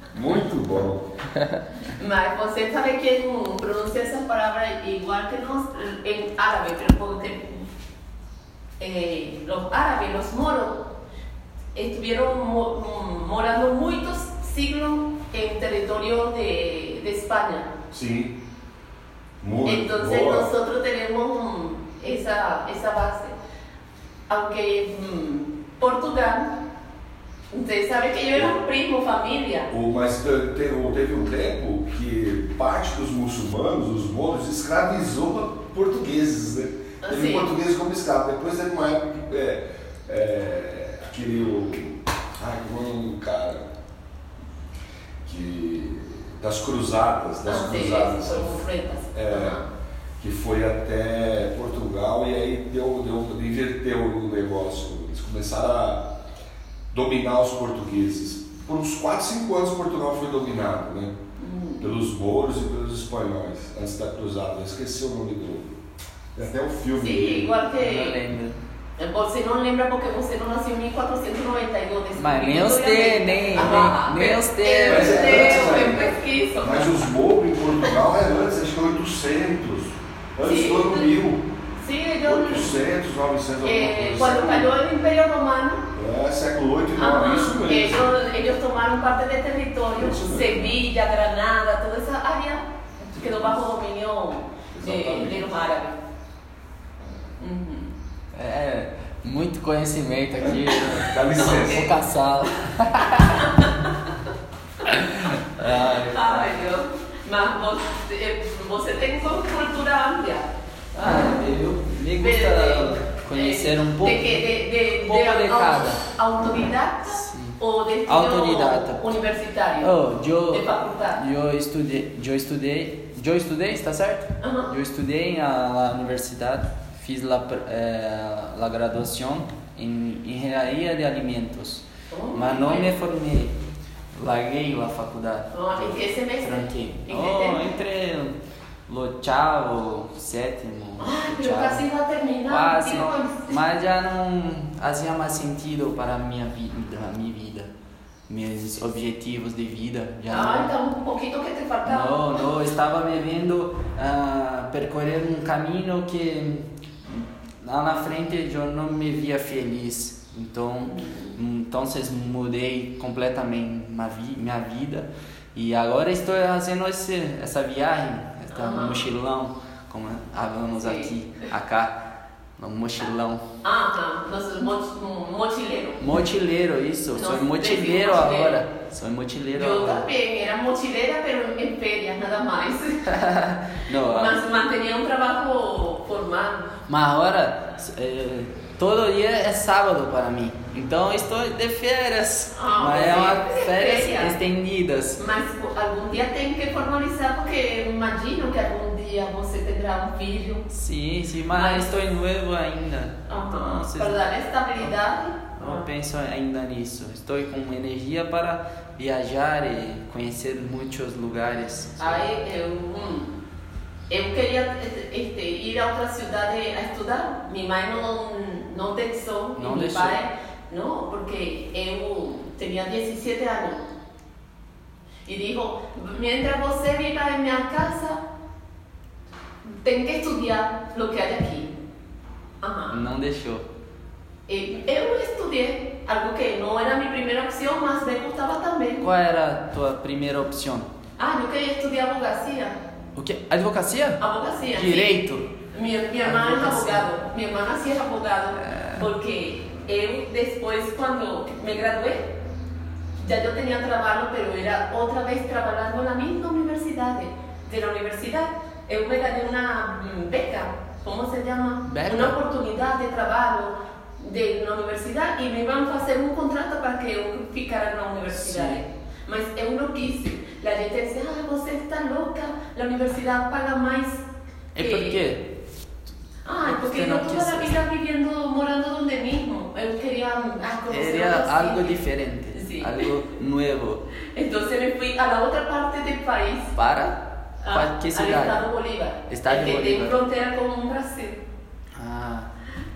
Muito bom. Mas você sabe que hum, pronuncia essa palavra igual que nós em árabe, pero porque eh, los árabes, los moros, estuvieron mo- hum, morando muitos siglos em território de, de Espanha. Sim. Muito Entonces boa. nosotros tenemos mm, esa, esa base. Aunque mm, Portugal, ustedes saben que yo era un primo, familia. O- Mas te- te- o- teve um tempo que parte dos muçulmanos, os moros, escravizou portugueses, né? Teve Sim. portugueses como escravo. Depois teve uma época que é, é, aquele. o- Ai, como é o nome do cara? Que. Das cruzadas, Ah, das cruzadas. son frentas. É, que foi até Portugal e aí deu, deu, inverteu o negócio. Eles começaram a dominar os portugueses. Por uns 4, 5 anos Portugal foi dominado, né? Hum. Pelos mouros e pelos espanhóis, antes da cruzada. Eu esqueci o nome do... Tem até o filme. Sí, igual Não que. lembro. Por si no lembra, porque usted no nació en 1492. descubrí Mas nem que os yo te- era- nem- Ajá, nem- nem os te- eh, pues, Mas é usted, antes, buen né? pesquiso. Mas os mouros em Portugal é antes, acho que 800. Antes Sim. do ano 1000. Sí, yo. 800, 900, eh, alguma coisa cuando assim. cayó el Imperio Romano, É, Ah, século 8 e 9, Ajá, isso que mesmo. ellos, Ah, ellos tomaron parte del territorio, Eso mismo. Sevilla, Granada, toda esa área quedó bajo dominio eh, de, Exactamente. de los árabes. Ujú. É, muito conhecimento aqui. Dá licença. Pouca sala. Ai, Ay Dios, más vos, eh, vos tenés con cultura amplia. Ah, eu me gusta conhecer um pouco. eh, De, que- de, de, de, pouco de auto- cada. autodidacta Sí. o de estudio Autodidacta. universitario. Oh, eu, de facultad. eu estudei, eu estudei, eu estudei, está certo? Ajá. Eu estudei na, na universidade, fiz la, pr- eh, la graduação em engenharia de alimentos, Oh, mas não bueno. me formei, larguei a faculdade. Ah, ¿En qué semestre? Tranquilo. ¿En qué Oh, semestre? entre lo chavo, sétimo. Ay, pero oitavo. casi va a terminar. Quase, digo, mas já não fazia mais sentido para a minha vida, a minha vida, meus objetivos de vida. Ah, Já então um pouquinho que te faltava. não, não, eu estava me vendo ah, percorrer um caminho que lá na frente eu não me via feliz. Então, então mudei completamente minha, vi, minha vida e agora estou fazendo esse, essa viagem, esse Aham. mochilão, como falamos Sim. aqui, acá, no mochilão. Aham, nós Ah, moch- um mochileiro. Mochileiro, isso. Nossa, Sou tem mochileiro. mochileiro agora. Sou mochileiro Eu agora. também era mochileira, pero em férias, nada mais. Não, a- Mas mantinha um trabalho formal. mas agora eh, todo dia é sábado para mim. Então estou de férias. Ah, mas é você uma tem férias férias. estendidas. Mas pô, algum dia tem que formalizar, porque imagino que algum dia você terá um filho. Sim, sim, mas, Mas- estou novo ainda. Aham, Então, vocês- Para dar estabilidade. Não penso ainda nisso. Estou com energia para viajar e conhecer muitos lugares. Aí eu, hum, eh, eu queria este, ir a outra cidade a estudar. Minha mãe não, não deixou. Não e meu deixou. pai, não, porque eu tinha 17 anos. E dijo, mientras você viva em minha casa, tem que estudar o que há aqui. Aham. Não deixou. E Eu estudei algo que não era minha primeira opção, mas me gostava também. Qual era a tua primeira opção? Ah, eu queria estudar advocacia. O quê? Advocacia? Ah, Abogacía. Direito? Mi, mi hermano es Abogacía. abogado, mi hermana sí es abogado, porque él después cuando me gradué, ya yo tenía trabajo, pero era otra vez trabajando en la misma universidad. De la universidad, yo me gané una mm, beca, ¿cómo se llama? Beca. Una oportunidad de trabajo de la universidad y me iban a hacer un contrato para que yo ficara en la universidad. Sí. Mas eu não quis. A gente disse, ah, você está louca, a universidade paga mais. E que-" por quê? Ah, porque Você eu não toda a quis. vida vivendo, morando onde mesmo. Eu queria ah, conhecer Era outras algo cidades. diferente, Sí. algo novo. Então eu fui a la outra parte do país, Para? a, Para que ao estado cidade? Bolívar, Estado que tem Bolívar. fronteira com o Brasil. Ah,